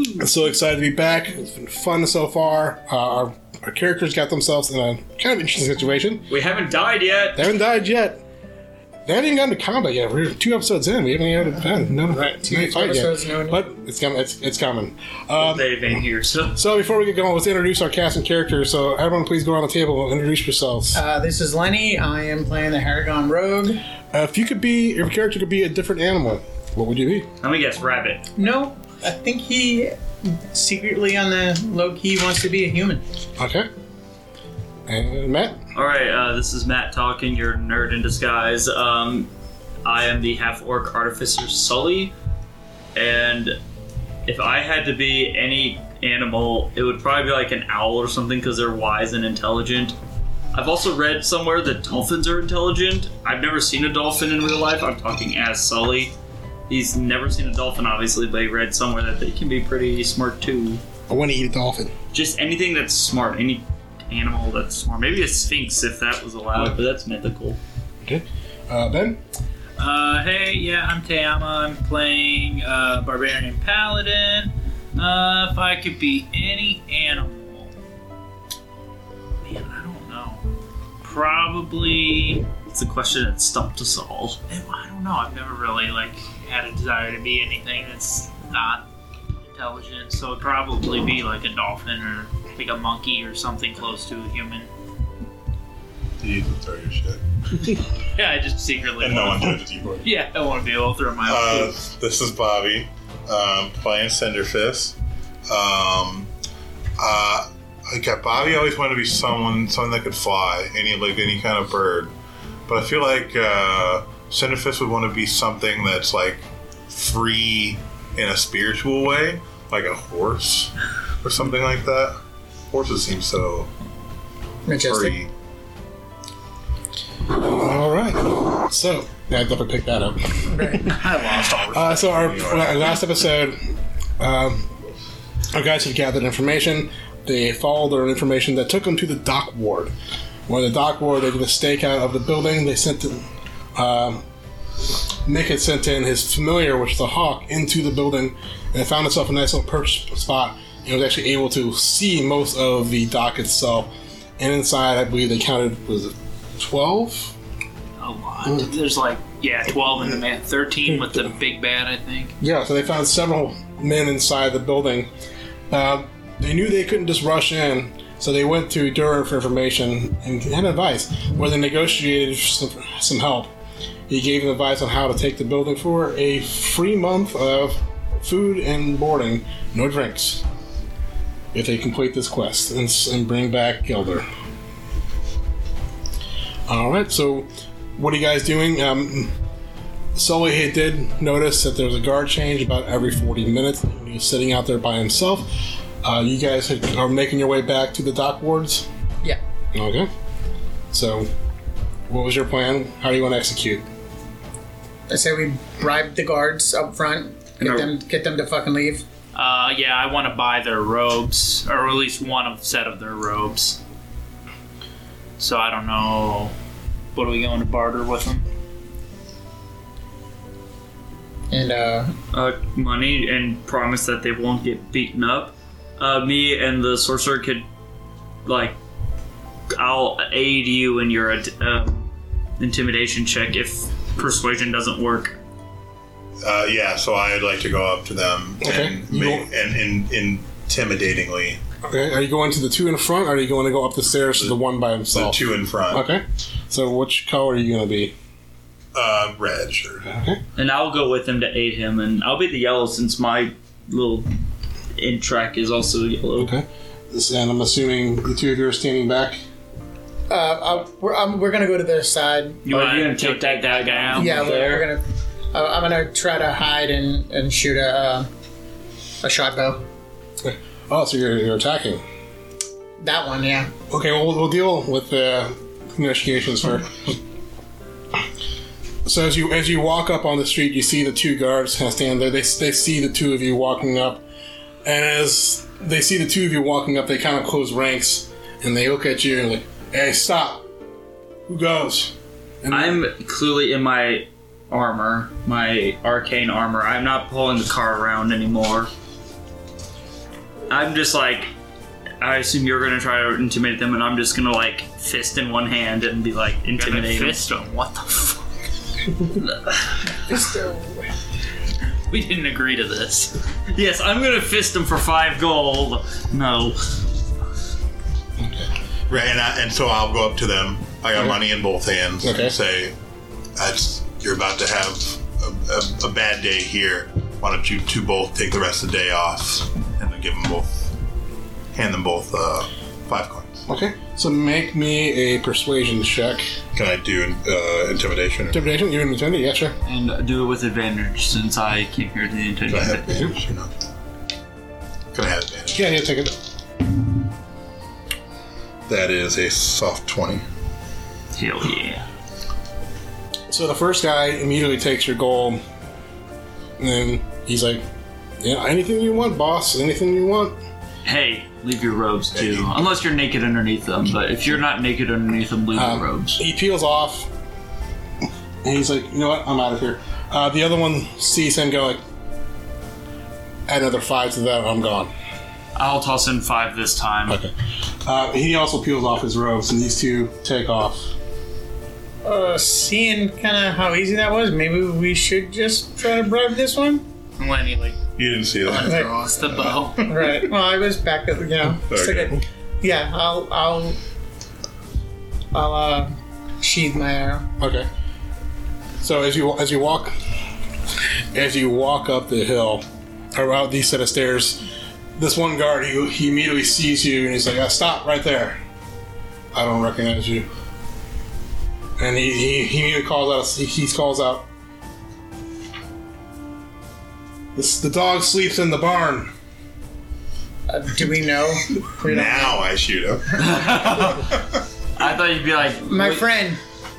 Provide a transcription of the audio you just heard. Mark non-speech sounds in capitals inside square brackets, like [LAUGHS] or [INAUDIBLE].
I'm so excited to be back. It's been fun so far. Uh, our, our characters got themselves in a kind of interesting situation. We haven't died yet. They haven't died yet. They haven't even gotten to combat yet. We're two episodes in. We haven't even had a no, Right, two no fight episodes, no yet. one- But it's coming. It's, it's coming. Um, They've been here, so so before we get going, let's introduce our cast and characters. So everyone, please go around the table and introduce yourselves. Uh, this is Lenny. I am playing the Haragon Rogue. Uh, if you could be, if your character could be a different animal, what would you be? let me guess, rabbit. No, I think he secretly on the low key wants to be a human. Okay. And Matt. All right, uh, this is Matt talking. Your nerd in disguise. Um, I am the half orc artificer Sully, and if I had to be any animal, it would probably be like an owl or something because they're wise and intelligent. I've also read somewhere that dolphins are intelligent. I've never seen a dolphin in real life. I'm talking as Sully. He's never seen a dolphin, obviously, but he read somewhere that they can be pretty smart too. I want to eat a dolphin. just anything that's smart, any animal that's smart. Maybe a sphinx if that was allowed, but that's mythical. Okay. Uh, ben. Uh, hey, yeah, I'm Tayama. I'm playing uh, Barbarian and Paladin. Uh, if I could be any animal, man, I don't know. Probably, It's a question that stumped us all. I don't know. I've never really like had a desire to be anything that's not intelligent. So it'd probably be like a dolphin or like a monkey or something close to a human. You can throw your shit. [LAUGHS] Yeah, I just secretly. And no one wanna- judges you for it. [LAUGHS] Yeah, I want to be able to throw my. Uh, this is Bobby, um, playing Cinderfist. Um, uh, like uh, Bobby always wanted to be someone, someone that could fly, any like any kind of bird. But I feel like uh, Cinderfist would want to be something that's like free in a spiritual way, like a horse or something like that. Horses seem so Majestic. free. All right. So yeah, I definitely picked that up. I lost all. Uh, so our, our last episode, um, our guys had gathered information. They followed their information that took them to the dock ward. Where the dock ward, they did a stakeout of the building. They sent in, um, Nick had sent in his familiar, which is the hawk, into the building, and it found itself a nice little perch spot. It was actually able to see most of the dock itself. And inside, I believe they counted was it twelve a lot. There's like yeah, twelve in the man, thirteen with the big bad, I think. Yeah, so they found several men inside the building. Uh, they knew they couldn't just rush in, so they went to Durin for information and, and advice, where they negotiated some, some help. He gave them advice on how to take the building for a free month of food and boarding, no drinks, if they complete this quest and, s- and bring back Gilder. All right, so what are you guys doing? Um, Sully he did notice that there was a guard change about every 40 minutes. He was sitting out there by himself. Uh, you guys are making your way back to the dock wards. Yeah. Okay. So, what was your plan? How do you want to execute? I say we bribe the guards up front, get No. them get them to fucking leave. Uh, yeah, I want to buy their robes, or at least one of set of their robes. So I don't know. What are we going to barter with them? And uh, Uh, money and promise that they won't get beaten up. Uh, me and the sorcerer could, like, I'll aid you in your uh, intimidation check if persuasion doesn't work. Uh, yeah, so I'd like to go up to them Okay. and, You ma- go- and, and intimidatingly Okay, are you going to the two in front, or are you going to go up the stairs to the one by the himself? two in front. Oh. Okay. So, which color are you going to be? Uh, red, sure. Okay. And I'll go with him to aid him, and I'll be the yellow since my little in track is also yellow. Okay. And I'm assuming the two of you are standing back. uh, uh, we're um, we're gonna go to the side. You Are want you to gonna take take that guy down? yeah, we're, there? we're gonna. Uh, I'm gonna try to hide and, and shoot a uh, a shot bow. Oh, so you're, you're attacking. That one, yeah. Okay, well, we'll deal with the negotiations first. so as you as you walk up on the street, you see the two guards kind of stand there. They, they see the two of you walking up, and as they see the two of you walking up, they kind of close ranks and they look at you and like, "Hey, stop! Who goes?" I'm clearly in my armor, my arcane armor. I'm not pulling the car around anymore. I'm just like, I assume you're gonna try to intimidate them, and I'm just gonna like fist in one hand and be like Gonna intimidating. fist him. What the fuck? Fisto. We didn't agree to this. Yes, I'm gonna fist him for five gold. No, Right, and, I, and so I'll go up to them. I got money in both hands Okay. and say, "That's you're about to have a, a, a bad day here. Why don't you two both take the rest of the day off?" And I give them both, hand them both uh, five coins. Okay. So make me a persuasion check. Can I do uh, intimidation? or- Intimidation? You're an intimidator? Yeah, sure. and do it with advantage since I can't hear the Can I have intention. advantage or not? Can I have advantage? Yeah, yeah, take it. That is a soft twenty. Hell yeah! So the first guy immediately takes your gold, and he's like, yeah, anything you want, boss. Anything you want. Hey, leave your robes Hey. too, unless you're naked underneath them. But if you're not naked underneath them, leave Um, your robes. He peels off, and he's like, "You know what? I'm out of here." Uh, the other one sees him go like, "Add another five to that, I'm gone." I'll toss in five this time. Okay. Uh, he also peels off his robes, and these two take off. Uh, seeing kind of how easy that was, maybe we should just try to bribe this one. And Lenny like You didn't see that. undraws the bow. Right. Well, I was back at you know. Okay. stick it- Yeah, I'll I'll I'll uh, sheathe my arrow. Okay. So as you as you walk as you walk up the hill or out these set of stairs, this one guard he, he immediately sees you and he's like, uh, "Stop right there! I don't recognize you." And he he, he immediately calls out. He, he calls out. This, the dog sleeps in the barn. Uh, do we know? We don't- Now I shoot him. I thought you'd be like, My wait- friend,